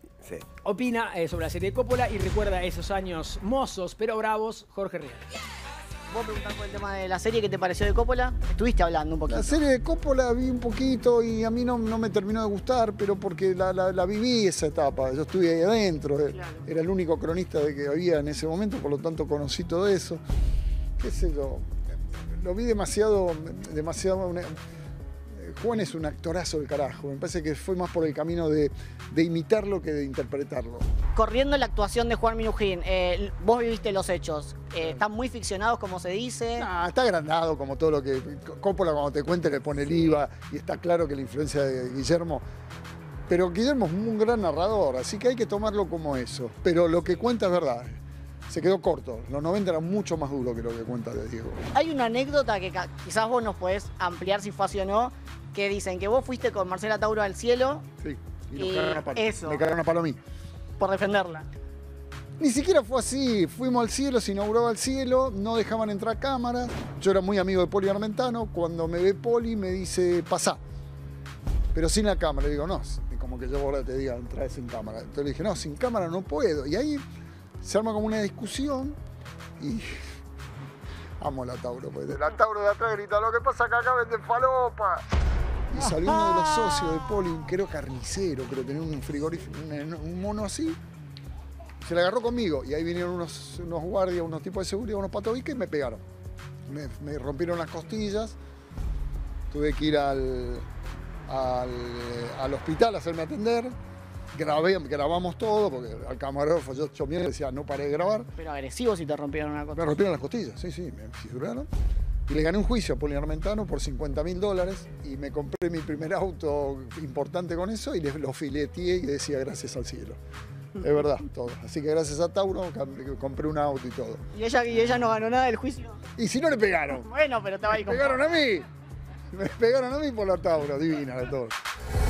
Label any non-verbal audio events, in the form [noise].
Sí. Opina eh, sobre la serie de Coppola y recuerda esos años mozos pero bravos, Jorge Rial. Vos preguntás por el tema de la serie, ¿qué te pareció de Coppola? Estuviste hablando un poquito. La serie de Coppola vi un poquito y a mí no, no me terminó de gustar, pero porque la, la- la viví esa etapa. Yo estuve ahí adentro, eh, Claro. era el único cronista de que había en ese momento, por lo tanto conocí todo eso. ¿Qué sé yo? Lo vi demasiado. demasiado una- Juan es un actorazo del carajo. Me parece que fue más por el camino de, de imitarlo que de interpretarlo. Corriendo la actuación de Juan Minujín, eh, vos viviste los hechos. Eh, ¿Están muy ficcionados, como se dice? Está agrandado como todo lo que Coppola cuando te cuente le pone el IVA y está claro que la influencia de Guillermo. Pero Guillermo es un gran narrador, así que hay que tomarlo como eso. Pero lo que cuenta es verdad. Se quedó corto. Los 90 eran mucho más duro que lo que cuenta de Diego. Hay una anécdota que quizás vos nos podés ampliar si fue así o no, que dicen que vos fuiste con Marcela Tauro al cielo Sí. Y nos Y cagaron a palo. eso. Me cagaron a palo a mí. por defenderla. Ni siquiera fue así. Fuimos al cielo, se inauguraba el cielo, no dejaban entrar cámaras. Yo era muy amigo de Poli Armentano. Cuando me ve Poli me dice, pasá. Pero sin la cámara. Le digo, no, como que yo ahora te diga, entra sin cámara. Entonces le dije, no, sin cámara no puedo. Y ahí se arma como una discusión y. [laughs] Amo la Tauro. Pues. La Tauro de atrás grita, lo que pasa que acá venden falopa. Y salió uno de los socios de Poli, un creo carnicero, creo tenía un frigorífico, un, mono así. Se la agarró conmigo y ahí vinieron unos, unos guardias, unos tipos de seguridad, unos patobiques y me pegaron. Me, me rompieron las costillas. Tuve que ir al, al, al hospital a hacerme atender. Grabé, grabamos todo porque al camarógrafo yo, yo miedo decía no paré de grabar. Pero agresivo si te rompieron una Me cosa. rompieron las costillas, sí, sí, me fisuraron. Y le gané un juicio a Poli Armentano por 50 mil dólares y me compré mi primer auto importante con eso y le- lo fileteé y decía gracias al cielo. Es verdad, todo. Así que gracias a Tauro compré un auto y todo. ¿Y ella, y ella no ganó nada del juicio? Y si no le pegaron, Bueno, pero estaba ahí me con... pegaron a mí. Me pegaron a mí por la Tauro, divina de todo.